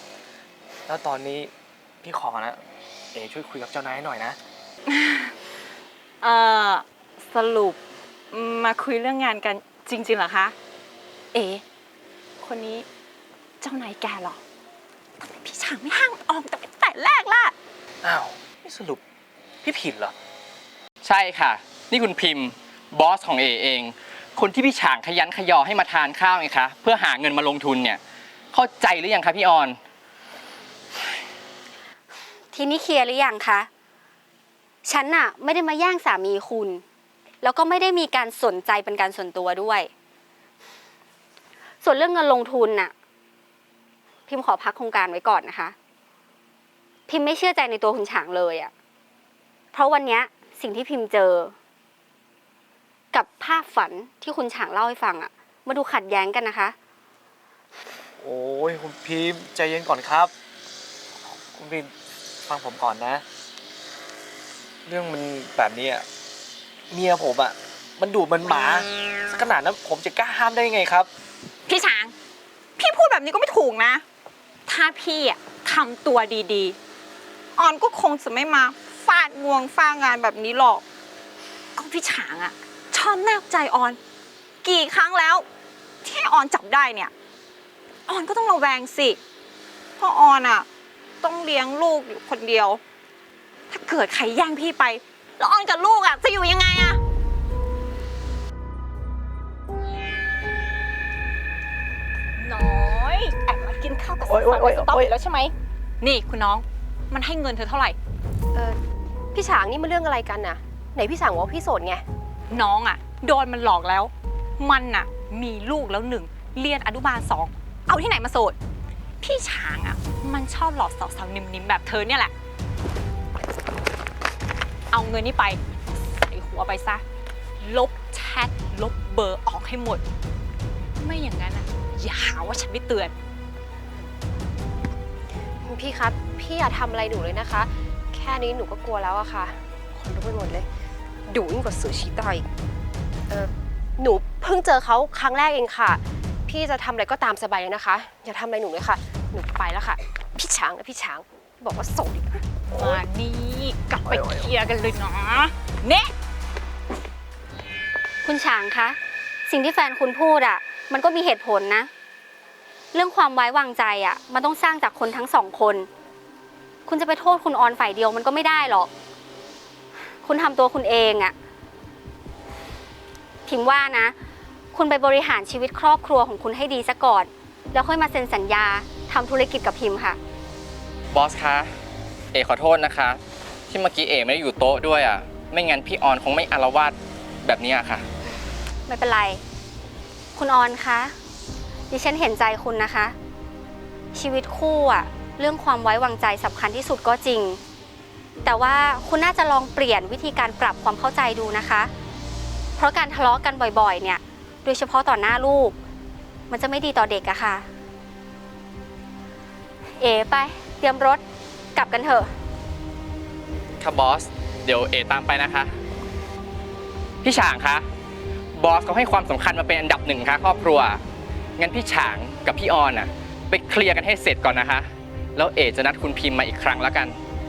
แล้วตอนนี้พี่ขอนะ เอ๋ช่วยคุยกับเจ้านายให้หน่อยนะ เอ่อ สรุปมาคุยเรื่องงานกันจริงๆเหรอคะ เอ๋คนนี้เจ้านายแกเหรอ ทำไมพี่ช้างไม่ห้ามออกแต่แต่แรกล่ะ อ้าวนี่สรุปพี่ผิดเหรอ ใช่ค่ะ นี่คุณพิมพ์บอสของเอเอง คนที่พี่ฉางขยันขยอให้มาทานข้าวไงคะ เพื่อหาเงินมาลงทุนเนี่ย เข้าใจหรือยังคะพี่ออน ทีนี้เคลียร์หรือยังคะ ฉันน่ะไม่ได้มาแย่งสามีคุณ แล้วก็ไม่ได้มีการสนใจเป็นการส่วนตัวด้วย ส่วนเรื่องเงินลงทุนน่ะ พิมพ์ขอพักโครงการไว้ก่อนนะคะ พิมพ์ไม่เชื่อใจในตัวคุณฉางเลยอะ่ะ เพราะวันเนี้ยสิ่งที่พิมพ์เจอ กับภาพฝันที่คุณฉางเล่าให้ฟังอะ่ะ มาดูขัดแย้งกันนะคะ โอ้ยคุณพิมพ์ใจเย็นก่อนครับ คุณพิมพ์ฟังผมก่อนนะ เรื่องมันแบบนี้อะเมียผมอะมันดูดเหมันหมาสักขนาดนั้นผมจะกล้าห้ามได้ยังไงครับ พี่ช้าง พี่พูดแบบนี้ก็ไม่ถูกนะ ถ้าพี่อะทำตัวดีๆออนก็คงจะไม่มาฟาดงวงฟางานแบบนี้หรอกก็พี่ช้างอะชอบแนบใจออน กี่ครั้งแล้ว ที่ออนจับได้เนี่ย ออนก็ต้องระแวงสิ เพราะออนอะต้องเลี้ยงลูกอยู่คนเดียว ถ้าเกิดใครแย่งพี่ไป แล้วออนกับลูกอะจะอยู่ยังไงอะากินข้าวกับโอ๊ยโอ๊ยโอ๊ยสต๊อกโอ๊ยอีกแล้วใช่ไหม นี่คุณน้อง มันให้เงินเธอเท่าไหร่ เออพี่ฉางนี่มันเรื่องอะไรกันน่ะ ไหนพี่ฉางบอกว่าพี่โสดไง น้องอะโดนมันหลอกแล้ว มันน่ะ มีลูกแล้วหนึ่ง เรียนอนุบาลสอง เอาที่ไหนมาโสด พี่ช้างอะมันชอบหลอกสาวๆนิ่มๆแบบเธอเนี่ยแหละ เอาเงินนี้ไปใส่หัวไปซะ ลบแชท ลบเบอร์ออกให้หมด ไม่อย่างนั้นอะอย่าหาว่าฉันไม่เตือน พี่ครับพี่อย่าทำอะไรหนูเลยนะคะ แค่นี้หนูก็กลัวแล้วอะค่ะคนรู้ไปหมดเลยดุยิ่งกว่าเสือชีตาอีกเออหนูเพิ่งเจอเขาครั้งแรกเองค่ะ พี่จะทำอะไรก็ตามสบายเลยนะคะ อย่าทำอะไรหนูเลยค่ะ หนูไปแล้วค่ะ พี่ช้างนะพี่ช้าง บอกว่าโสดอีกมานี่กลับไปเคลียร์กันเลยนะเน่คุณฉางคะ สิ่งที่แฟนคุณพูดอะมันก็มีเหตุผลนะ เรื่องความไว้วางใจอะมันต้องสร้างจากคนทั้งสองคน คุณจะไปโทษคุณออนฝ่ายเดียวมันก็ไม่ได้หรอก คุณทำตัวคุณเองอะพิมพ์ว่านะ คุณไปบริหารชีวิตครอบครัวของคุณให้ดีซะก่อน แล้วค่อยมาเซ็นสัญญาทำธุรกิจกับพิมพ์ค่ะ บอสคะ เอขอโทษนะคะ ที่เมื่อกี้เอไม่ได้อยู่โต๊ะด้วยอะ ไม่งั้นพี่ออนคงไม่อารวาสแบบนี้อะค่ะ ไม่เป็นไร คุณออนคะ ดิฉันเห็นใจคุณนะคะ ชีวิตคู่อะเรื่องความไว้วางใจสำคัญที่สุดก็จริง แต่ว่าคุณน่าจะลองเปลี่ยนวิธีการปรับความเข้าใจดูนะคะ เพราะการทะเลาะกันบ่อยๆ เนี่ย โดยเฉพาะต่อหน้าลูก มันจะไม่ดีต่อเด็กอะค่ะ เอไป เตรียมรถกลับกันเถอะค่ะบอส เดี๋ยวเอตามไปนะคะ พี่ฉางคะ บอสเขาให้ความสำคัญมาเป็นอันดับหนึ่งค่ะครอบครัว งั้นพี่ฉางกับพี่ออนน่ะ ไปเคลียร์กันให้เสร็จก่อนนะคะ แล้วเอจะนัดคุณพิมพ์มาอีกครั้งแล้วกัน